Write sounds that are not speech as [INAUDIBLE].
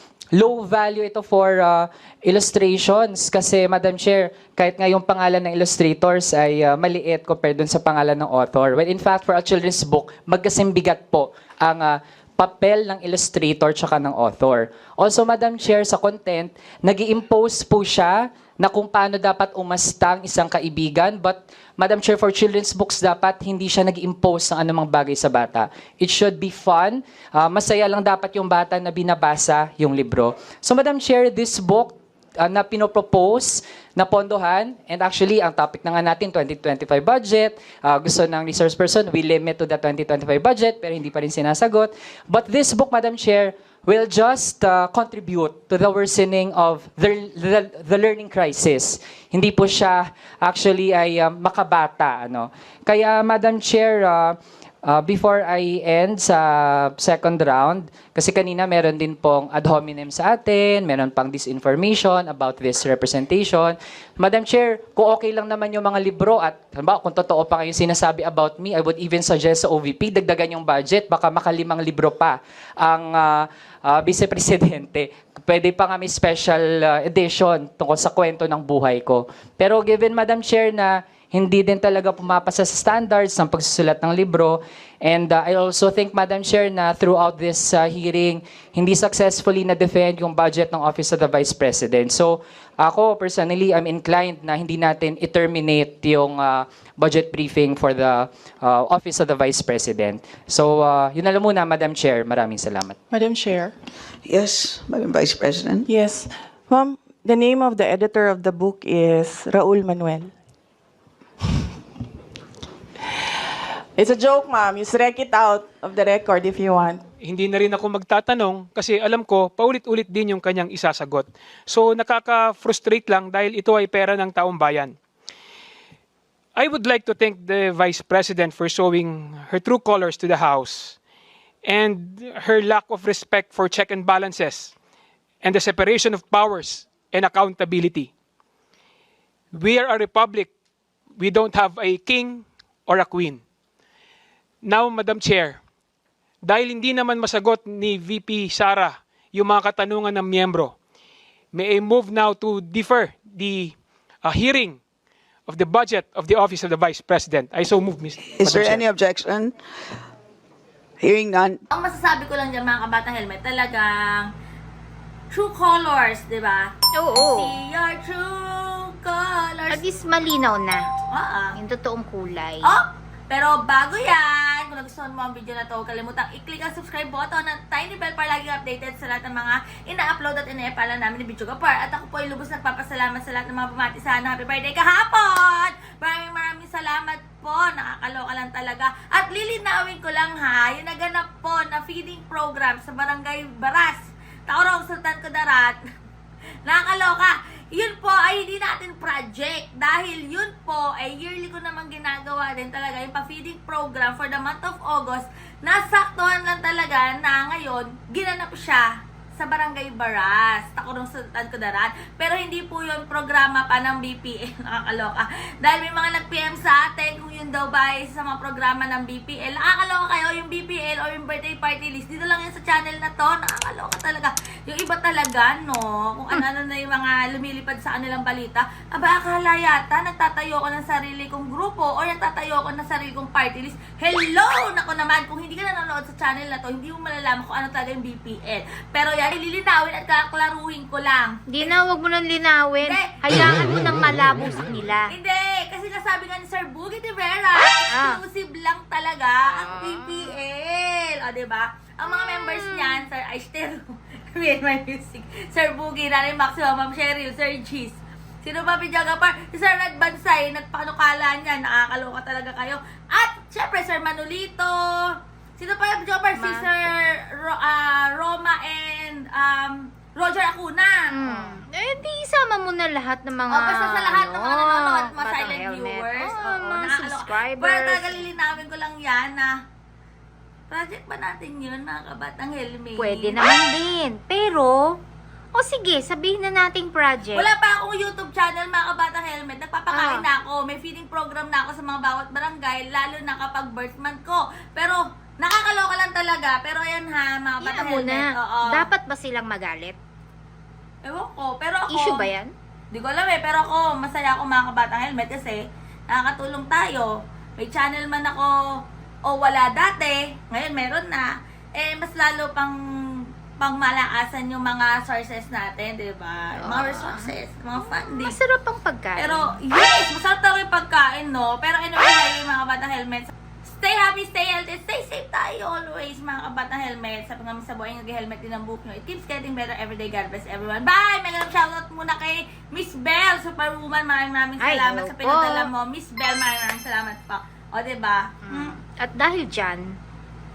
low value ito for uh, illustrations kasi Madam Chair, kahit nga yung pangalan ng illustrators ay uh, maliit compared dun sa pangalan ng author. When in fact, for a children's book, magkasing bigat po ang uh, papel ng illustrator tsaka ng author. Also, Madam Chair, sa content, nag impose po siya na kung paano dapat umasta ang isang kaibigan. But, Madam Chair, for children's books, dapat hindi siya nag impose ng anumang bagay sa bata. It should be fun. Ah, masaya lang dapat yung bata na binabasa yung libro. So, Madam Chair, this book uh, na pinopropose na pondohan, and actually, ang topic na nga natin, 2025 budget, uh, gusto ng resource person, we limit to the 2025 budget, pero hindi pa rin sinasagot. But this book, Madam Chair, will just uh, contribute to the worsening of the, the, the learning crisis. Hindi po siya actually ay uh, makabata. Ano? Kaya, Madam Chair, uh, Uh, before I end sa second round, kasi kanina meron din pong ad hominem sa atin, meron pang disinformation about this representation. Madam Chair, kung okay lang naman yung mga libro at halimbawa, kung totoo pa kayo sinasabi about me, I would even suggest sa OVP, dagdagan yung budget, baka makalimang libro pa ang uh, uh, vice-presidente. Pwede pa nga may special uh, edition tungkol sa kwento ng buhay ko. Pero given, Madam Chair, na hindi din talaga pumapasa sa standards ng pagsusulat ng libro. And uh, I also think, Madam Chair, na throughout this uh, hearing, hindi successfully na-defend yung budget ng Office of the Vice President. So, ako personally, I'm inclined na hindi natin i-terminate yung uh, budget briefing for the uh, Office of the Vice President. So, uh, yun na lang muna, Madam Chair. Maraming salamat. Madam Chair. Yes, Madam Vice President. Yes. Ma'am, the name of the editor of the book is Raul Manuel. It's a joke, ma'am. You strike it out of the record if you want. hindi na rin ako magtatanong kasi alam ko paulit-ulit din yung kanyang isasagot. So nakaka-frustrate lang dahil ito ay pera ng taong bayan. I would like to thank the Vice President for showing her true colors to the House and her lack of respect for check and balances and the separation of powers and accountability. We are a republic. We don't have a king or a queen. Now, Madam Chair, dahil hindi naman masagot ni VP Sara yung mga katanungan ng miyembro, may I move now to defer the uh, hearing of the budget of the Office of the Vice President. I so move, Ms. Is Madam there Chair. any objection? Hearing none. Ang masasabi ko lang dyan mga kabatang helmet, talagang true colors, di ba? Oo. See your true colors. At least malinaw na. Oo. Yung totoong kulay. Oh, pero bago yan, kung nagustuhan mo ang video na to, huwag kalimutang i-click ang subscribe button at tiny bell para lagi updated sa lahat ng mga ina-upload at ina-epala namin ni Video Gapar. At ako po ay lubos nagpapasalamat sa lahat ng mga bumati sa happy birthday kahapon! Maraming maraming salamat po, nakakaloka lang talaga. At lilinawin ko lang ha, yung naganap po na feeding program sa Barangay Baras, Taorong Sultan Kudarat, [LAUGHS] Nakakaloka. Yun po ay hindi natin project dahil yun po ay yearly ko naman ginagawa din talaga yung pa-feeding program for the month of August. Nasaktuhan lang talaga na ngayon ginanap siya sa Barangay Baras, Takurong Sultan Kudarat. Pero hindi po yun programa pa ng BPL. [LAUGHS] Nakakaloka. Dahil may mga nag-PM sa atin kung yun daw ba ay sa mga programa ng BPL. Nakakaloka kayo yung BPL o yung birthday party list. Dito lang yan sa channel na to. Nakakaloka talaga. Yung iba talaga, no? Kung ano-ano na yung mga lumilipad sa kanilang balita. Aba, akala yata nagtatayo ko ng sarili kong grupo or nagtatayo ko ng sarili kong party list. Hello! Nako naman, kung hindi ka nanonood sa channel na to, hindi mo malalaman kung ano talaga yung BPL. Pero yan, ililinawin at kaklaruhin ko lang. Hindi na, wag mo nang linawin. Hindi. Hayaan mo nang malabo sa kanila. Hindi, kasi nasabi nga ni Sir Boogie de Vera, Ah. exclusive lang talaga ang PPL. O, diba? Ang mga members niyan, Sir Aistero, Real [LAUGHS] My Music, Sir Boogie, Nanay Maxima, Ma'am Cheryl, Sir Cheese, Sino ba Pidjagapar? Si Sir Red Bansay, nagpanukala niya, nakakaloka talaga kayo. At, syempre, Sir Manolito, Sino pa Pidjagapar? Si Ma. Sir Ro- ah, Roma and um, Roger Acuna. Hmm. Eh, di isama mo na lahat ng mga, Oh, basta sa lahat ng mga nanonood mga batang silent helmet. viewers. Oo, mga nakakaloka. subscribers. Pero talaga lilinawin ko lang yan na project ba natin yun, mga kabatang helmet? Pwede naman din. Pero, o sige, sabihin na nating project. Wala pa akong YouTube channel, mga kabatang helmet. Nagpapakain Ah. na ako. May feeding program na ako sa mga bawat barangay, lalo na kapag birth month ko. Pero, nakakaloka lang talaga. Pero ayan ha, mga Yan kabatang muna. helmet. Oo. Dapat ba silang magalit? Ewan ko. Pero ako, Issue ba yan? Di ko alam eh, pero ako, masaya ako mga kabatang helmet kasi nakakatulong tayo. May channel man ako o wala dati, ngayon meron na, eh mas lalo pang pang malakasan yung mga sources natin, di ba? Mga Ah. resources, mga funding. Masarap ang pagkain. Pero, yes, masarap talaga yung pagkain, no? Pero anyway, mga kabatang helmet, stay happy, stay healthy, stay safe tayo always, mga kabatang helmet. Sabi nga sa buhay, nag-helmet din ang book nyo. It keeps getting better every day. God bless everyone. Bye! May ganap shoutout muna kay Miss Bell, Superwoman. Maraming maraming Ay, salamat hello sa pinadala po. mo. Miss Bell, maraming maraming salamat po. O, diba? Mm. At dahil dyan,